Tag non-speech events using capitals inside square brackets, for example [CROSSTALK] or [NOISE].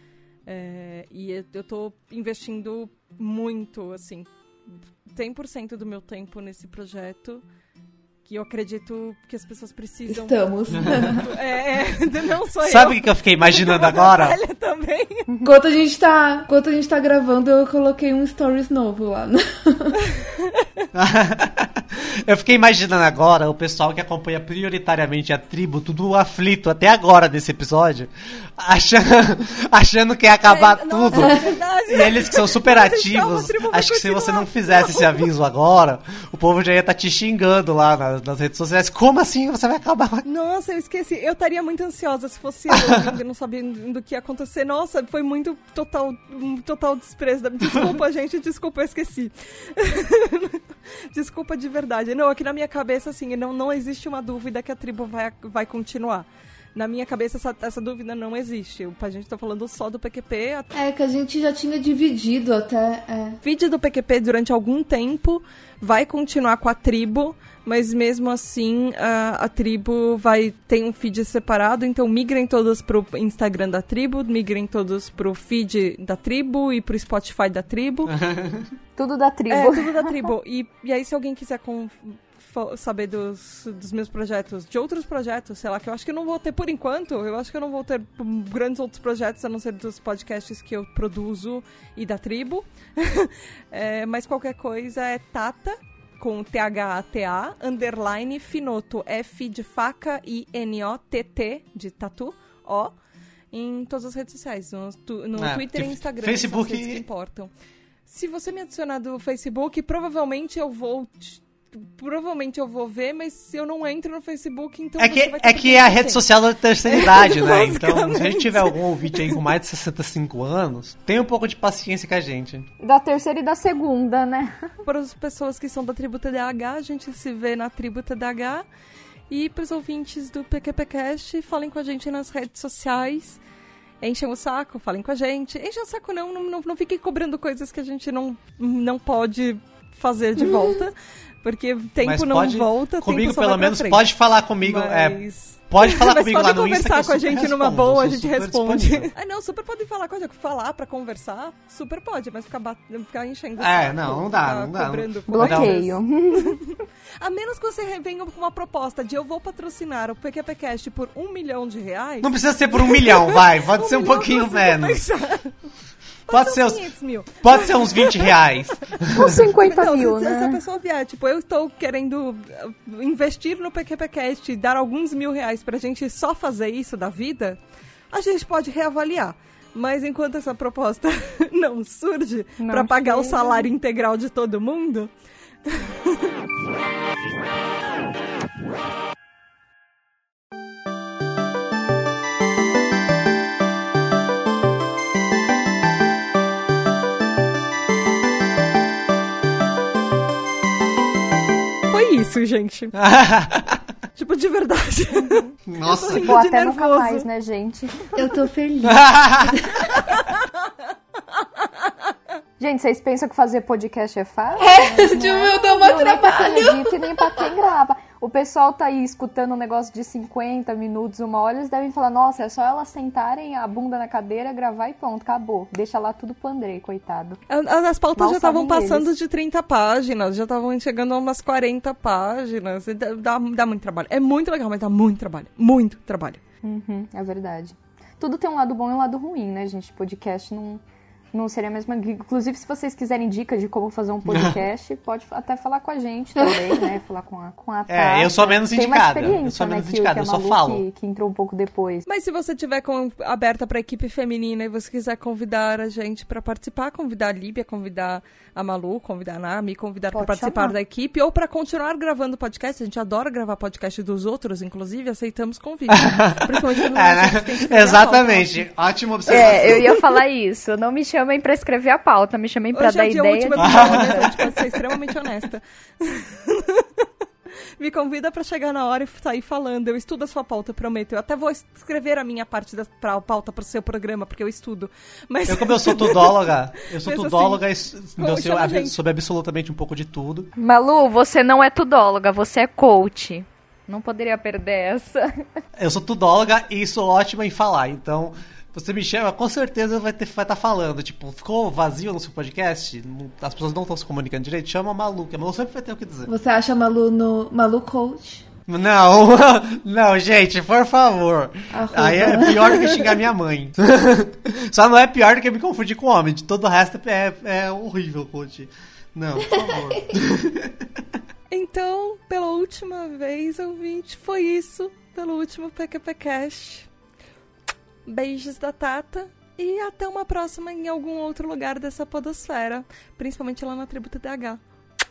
É, e eu estou investindo muito, assim, 100% do meu tempo nesse projeto que eu acredito que as pessoas precisam. Estamos. [LAUGHS] É, é, [LAUGHS] não sou Sabe o que eu fiquei imaginando agora? também. Enquanto a gente tá, enquanto a gente tá gravando, eu coloquei um stories novo lá. [LAUGHS] eu fiquei imaginando agora o pessoal que acompanha prioritariamente a tribo, tudo aflito até agora desse episódio, achando, [LAUGHS] achando que ia acabar é, tudo. Nossa, é e eles que são super ativos, acho que se você não fizesse esse aviso agora, o povo já ia estar tá te xingando lá nas, nas, redes sociais. Como assim você vai acabar? Nossa, eu esqueci. Eu estaria muito ansiosa se fosse eu, [LAUGHS] eu não sabia do que ia acontecer. Nossa, foi muito total, total desprezo. Desculpa, [LAUGHS] gente, desculpa, eu esqueci. desculpa de verdade. Não, aqui na minha cabeça, assim, não, não existe uma dúvida que a tribo vai, vai continuar na minha cabeça essa, essa dúvida não existe. A gente tá falando só do PQP. É, que a gente já tinha dividido até. É. Vídeo do PQP durante algum tempo vai continuar com a tribo, mas mesmo assim a, a tribo vai ter um feed separado, então migrem todos pro Instagram da tribo, migrem todos pro feed da tribo e pro Spotify da tribo. [LAUGHS] tudo da tribo. É, tudo da tribo. E, e aí se alguém quiser com, saber dos, dos meus projetos, de outros projetos, sei lá, que eu acho que eu não vou ter por enquanto, eu acho que eu não vou ter grandes outros projetos, a não ser dos podcasts que eu produzo e da tribo. [LAUGHS] é, mas qualquer coisa é Tata, com T-H-A-T-A, underline, Finoto, F de faca e N-O-T-T, de tatu, O, em todas as redes sociais, no, no é, Twitter e Instagram, Facebook são as redes que importam. Se você me adicionar do Facebook, provavelmente eu vou provavelmente eu vou ver, mas se eu não entro no Facebook, então. É que, é, que é a rede social da terceira idade, né? Então, se a gente tiver algum ouvinte aí com mais de 65 anos, tenha um pouco de paciência com a gente. Da terceira e da segunda, né? Para as pessoas que são da tribo TDAH, a gente se vê na tribo TDAH. E para os ouvintes do PQPcast, falem com a gente nas redes sociais. Enchem o saco, falem com a gente. Enchem o saco não, não, não, não fiquem cobrando coisas que a gente não, não pode fazer de volta. Porque tempo Mas não pode, volta, comigo pelo menos frente. pode falar comigo, é, Mas... é, pode falar [LAUGHS] comigo lá no Insta conversar com a gente respondo, numa boa, a gente responde. Ah, não, super pode falar com a gente, falar pra conversar, super pode, mas ficar, bat... ficar enchendo o É, não, não dá, não dá. Bloqueio. [LAUGHS] a menos que você venha com uma proposta de eu vou patrocinar o PQPcast por um milhão de reais. Não precisa ser por um milhão, vai, [LAUGHS] pode um ser um pouquinho menos. Pode, pode ser, uns 500 mil. Pode ser uns 20 reais. [LAUGHS] Uns 50 não, mil, se, né? Se a pessoa vier, tipo, eu estou querendo uh, investir no PQPcast e dar alguns mil reais pra gente só fazer isso da vida, a gente pode reavaliar. Mas enquanto essa proposta [LAUGHS] não surge para pagar o salário integral de todo mundo. [LAUGHS] isso, gente. [LAUGHS] tipo, de verdade. Nossa. Ou de até nunca nervoso. mais, né, gente? Eu tô feliz. [LAUGHS] Gente, vocês pensam que fazer podcast é fácil? [LAUGHS] tipo, eu dou uma Não, nem pra quem trabalho. nem pra quem grava. O pessoal tá aí escutando um negócio de 50 minutos, uma hora, eles devem falar, nossa, é só elas sentarem a bunda na cadeira, gravar e pronto, acabou. Deixa lá tudo pro Andrei, coitado. As pautas Mal já estavam passando eles. de 30 páginas, já estavam chegando a umas 40 páginas. Dá, dá, dá muito trabalho. É muito legal, mas dá muito trabalho. Muito trabalho. Uhum, é verdade. Tudo tem um lado bom e um lado ruim, né, gente? Podcast não, não seria a mesma. Inclusive, se vocês quiserem dicas de como fazer um [LAUGHS] podcast, pode até falar com a gente também, né? [LAUGHS] Falar com a, com a É, eu Tata. sou menos indicada. Eu experiência, sou né, menos que, indicada, que a eu só Malu falo. Que, que entrou um pouco depois. Mas se você tiver com, aberta para equipe feminina e você quiser convidar a gente para participar, convidar a Líbia, convidar a Malu, convidar a Nami, convidar para participar chamar. da equipe ou para continuar gravando podcast. A gente adora gravar podcast dos outros, inclusive aceitamos convite. [LAUGHS] Principalmente quando É, né? que Exatamente. Ótima observação. É, eu ia falar isso. Não me chamem pra escrever a pauta, me chamem pra Hoje dar é dia ideia. último de- episódio, né? A gente pode ser extremamente honesta. [LAUGHS] Me convida pra chegar na hora e sair falando. Eu estudo a sua pauta, eu prometo. Eu até vou escrever a minha parte da pra, pauta pro seu programa, porque eu estudo. Mas Eu, como eu sou tudóloga, eu sou Mas assim, tudóloga e s- então, eu sei chama a ab- gente. sobre absolutamente um pouco de tudo. Malu, você não é tudóloga, você é coach. Não poderia perder essa. Eu sou tudóloga e sou ótima em falar, então você me chama, com certeza vai estar vai tá falando. Tipo, ficou vazio no seu podcast? As pessoas não estão se comunicando direito? Chama a Malu, que a Malu sempre vai ter o que dizer. Você acha a Malu no Malu Coach? Não, [LAUGHS] não, gente, por favor. Arroba. Aí é pior do que xingar minha mãe. [LAUGHS] Só não é pior do que me confundir com homem. De todo o resto é, é horrível, coach. Não, por favor. [LAUGHS] Então, pela última vez, ouvinte, foi isso. Pelo último PQPcast. Beijos da Tata. E até uma próxima em algum outro lugar dessa podosfera. Principalmente lá na tribo TDH.